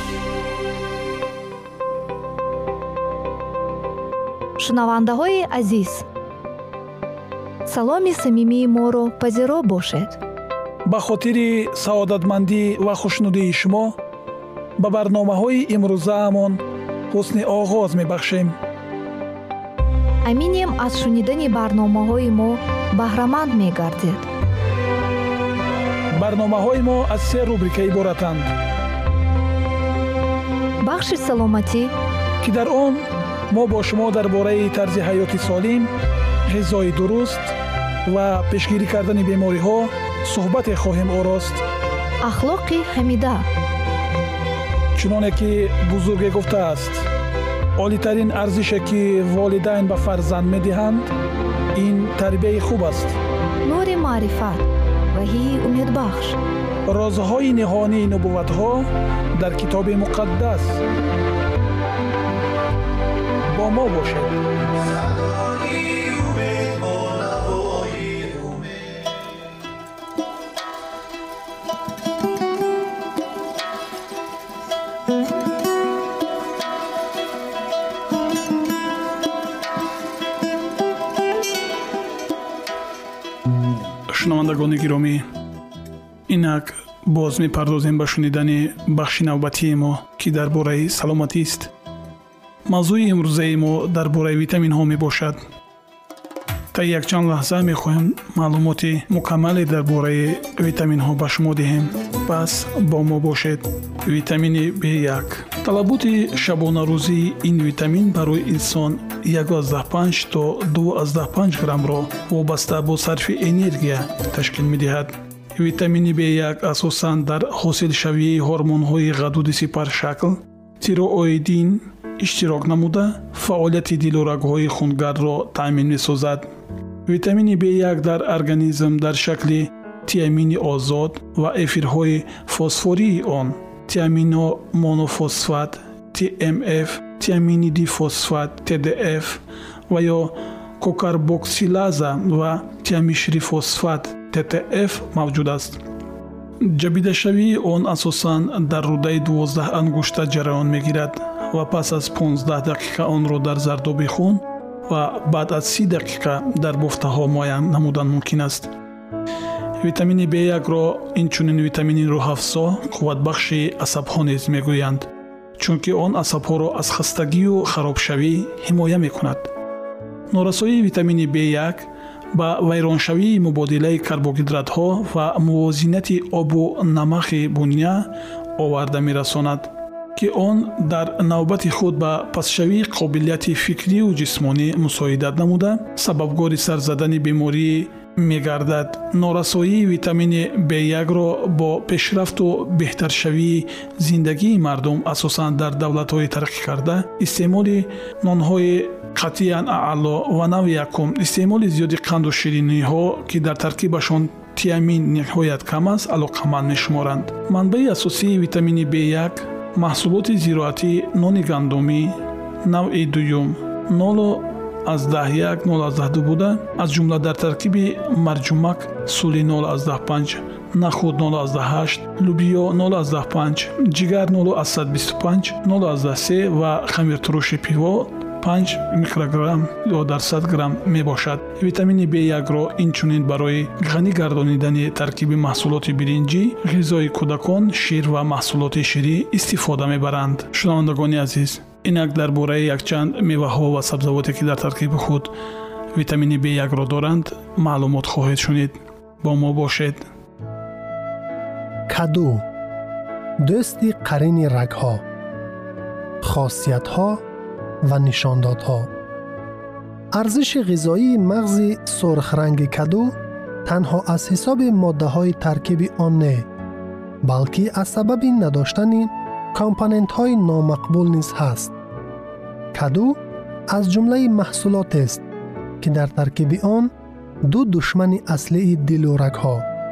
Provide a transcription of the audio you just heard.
Шунавандаҳои азиз саломи самимии моро пазиро бошед. Ба хотири саодатмандӣ ва хушнудии шумо ба барномаҳои имрӯзаамон ҳусни оғоз мебахшем. Аминем аз шунидани барномаҳои мо баҳраманд мегардед. Барномаҳои мо аз се рубрика иборатанд. Бахши саломатӣ. Ки дар он мо бо шумо дар бораи тарзи ҳаёти солим ғизои дуруст ва пешгирӣ кардани бемориҳо суҳбате хоҳем орост. Ахлоқи ҳамида. Чуноне ки бузурге гуфтааст олитарин арзише ки волидайн ба фарзанд медиҳанд ин тарбияи хуб аст. Нури маърифат ваҳии умедбахш. Розҳои ниҳонии нубувватҳо дар китоби муқаддас бо мо бошед шунавандагони гиромӣ. Инак боз мепардозем ба шунидани бахши навбатии мо ки дар бораи саломатист мавзӯи имрӯзаи мо дар бораи витаминҳо мебошад. Таи якчанд лаҳза мехоҳем маълумоти мукаммале дар бораи витаминҳо ба шумо диҳем. Пас бо мо бошед витамини b1 талаботи шабонарӯзии ин витамин барои инсон 15 то 25 граммро вобаста бо сарфи энергия ташкил медиҳад витамини b1 асосан дар ҳосилшавии ҳормонҳои ғадуди сипаршакл тирооидин иштирок намуда фаъолияти дилу рагҳои хунгарро таъмин месозад витамини b1 дар организм дар шакли тиамини озод ва эфирҳои фосфории он тиамино монофосфат tmf тиаминидифосфат tdf ва ё кокарбоксилаза ва тиамишрифосфат ттф мавҷуд аст. Ҷабидашавии он асосан дар рӯдаи дувоздаҳ ангушта ҷараён мегирад ва пас аз 15 дақиқа онро дар зардоби хун ва баъд аз си дақиқа дар бофтаҳо муайян намудан мумкин аст. Витамини b1ро инчунин витамини рӯҳафзо қувватбахши асабҳо низ мегӯянд чунки он асабҳоро аз хастагию харобшавӣ ҳимоя мекунад. норасоии витамини b1 ба вайроншавии мубодилаи карбогидратҳо ва мувозинати обу намахи буня оварда мерасонад ки он дар навбати худ ба пасшавии қобилияти фикрию ҷисмонӣ мусоидат намуда. сабабгори сар задани бемории мегардад. Норасоии витамини b1ро бо пешрафту беҳтаршавии зиндагии мардум асосан дар давлатҳои тараққикарда истеъмоли нонҳои қатъиян аъло ва нави якум истеъмоли зиёди қанду шириниҳо ки дар таркибашон тиамин ниҳоят кам аст алоқаманд мешуморанд. Манбаи асосии витамини b1 маҳсулоти зироатӣ нони гандумӣ навъи дуюм аз даҳяк 0 буда аз ҷумла дар таркиби марҷумак сули 05 нахуд 08 лубиё 05 ҷигар 0125 03 ва хамиртуруши пиво 5 микрограмм ё дар 100 грамм мебошад. витамини b1ро инчунин барои ғанӣ гардонидани таркиби маҳсулоти биринҷӣ ғизои кӯдакон шир ва маҳсулоти ширӣ истифода мебаранд. шунавандагони азиз инак дар бораи якчанд меваҳо ва сабзавоте ки дар таркиби худ витамини b1ро доранд маълумот хоҳед шунид. Бо мо бошед. Каду. Дӯсти қарини рагҳо. Хосиятҳо ва нишондодҳо. Арзиши ғизоии мағзи сурхранги каду танҳо аз ҳисоби моддаҳои таркиби он не балки аз сабаби надоштани компонентҳои номақбул низ ҳаст каду аз ҷумлаи маҳсулотест ки дар таркиби он ду душмани аслии дилу рагҳо